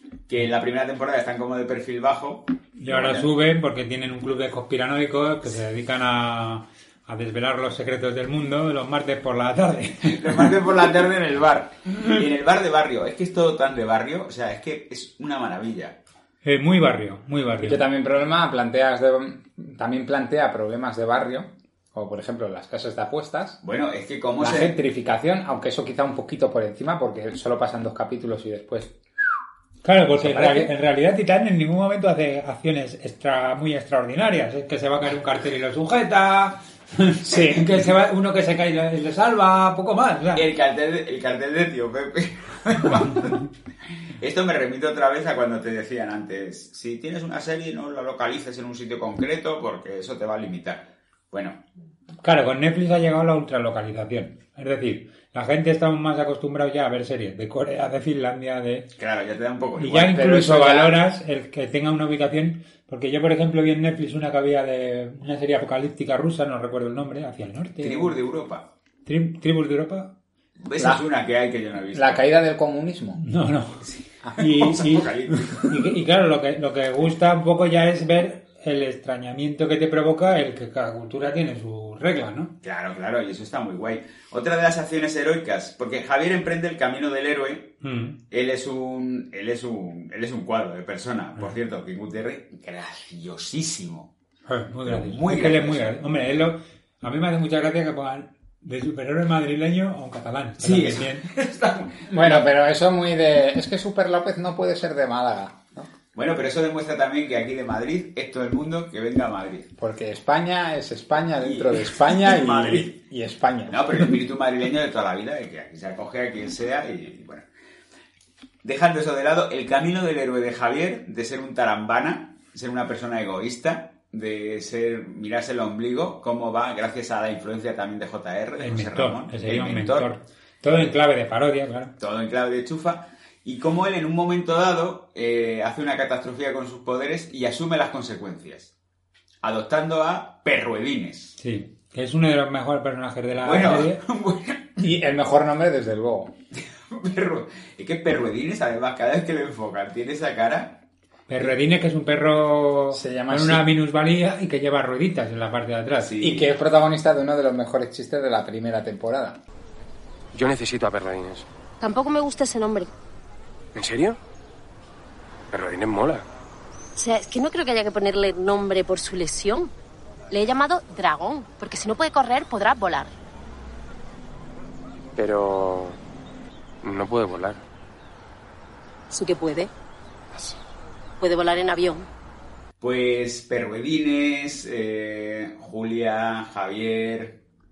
que en la primera temporada están como de perfil bajo. Y ahora suben porque tienen un club de conspiranoicos que se dedican a, a desvelar los secretos del mundo los martes por la tarde. Los martes por la tarde en el bar. Y en el bar de barrio. Es que es todo tan de barrio. O sea, es que es una maravilla. Eh, muy barrio, muy barrio. Que también problema planteas de- también plantea problemas de barrio, como por ejemplo las casas de apuestas, Bueno, es que como la se... gentrificación, aunque eso quizá un poquito por encima, porque solo pasan dos capítulos y después. Claro, porque en, Parece- reali- en realidad Titán en ningún momento hace acciones extra, muy extraordinarias. Es que se va a caer un cartel y lo sujeta. Sí. que se va, uno que se cae y le, le salva, poco más. o sea. El cartel, el cartel de tío Pepe. Esto me remite otra vez a cuando te decían antes, si tienes una serie no la localices en un sitio concreto porque eso te va a limitar. Bueno, Claro, con Netflix ha llegado la ultralocalización. Es decir, la gente está más acostumbrada ya a ver series de Corea, de Finlandia, de... claro, ya te da un poco Y igual. ya pero incluso eso ya- valoras el que tenga una ubicación, porque yo, por ejemplo, vi en Netflix una que había de una serie apocalíptica rusa, no recuerdo el nombre, hacia el norte. Tribus de Europa. Tri- ¿Tribus de Europa? Esa La- es una que hay que yo no he visto. La caída del comunismo. No, no. Y, y- y- y claro, lo que, lo que gusta un poco ya es ver el extrañamiento que te provoca el que cada cultura tiene sus reglas, ¿no? Claro, claro, y eso está muy guay. Otra de las acciones heroicas, porque Javier emprende el camino del héroe. Mm. Él es un, él es un, él es un cuadro de persona. Mm. Por cierto, King Gutiérrez, graciosísimo. Joder, muy gracioso. Ah, Muy Es que él es gracioso. muy gracioso. Hombre, él lo- a mí me hace mucha gracia que pongan de superhéroe madrileño a un catalán. Está Sí, también es- bien. Bueno, pero eso muy de. Es que Super López no puede ser de Málaga, ¿no? Bueno, pero eso demuestra también que aquí de Madrid es todo el mundo que venga a Madrid. Porque España es España dentro de España y, Madrid. y España. No, pero el espíritu madrileño de toda la vida, de que aquí se acoge a quien sea y bueno. Dejando eso de lado, el camino del héroe de Javier, de ser un tarambana, ser una persona egoísta, de ser mirarse el ombligo, cómo va, gracias a la influencia también de JR, de El José mentor, Ramón, que sería el un mentor. Todo en clave de parodia, claro. todo en clave de chufa, y cómo él en un momento dado eh, hace una catastrofía con sus poderes y asume las consecuencias, adoptando a Perruedines. Sí, que es uno de los mejores personajes de la Bueno, serie. bueno, Y el mejor nombre, desde luego. Perro- Es que Perruedines, además, cada vez que lo enfocan, tiene esa cara. Perredines, que es un perro Se llama con así. una minusvalía y que lleva rueditas en la parte de atrás. Y que es protagonista de uno de los mejores chistes de la primera temporada. Yo necesito a Perrodines. Tampoco me gusta ese nombre. ¿En serio? Perrodines mola. O sea, es que no creo que haya que ponerle nombre por su lesión. Le he llamado dragón, porque si no puede correr, podrá volar. Pero. No puede volar. Sí que puede. Puede volar en avión. Pues Perruedines, eh, Julia, Javier,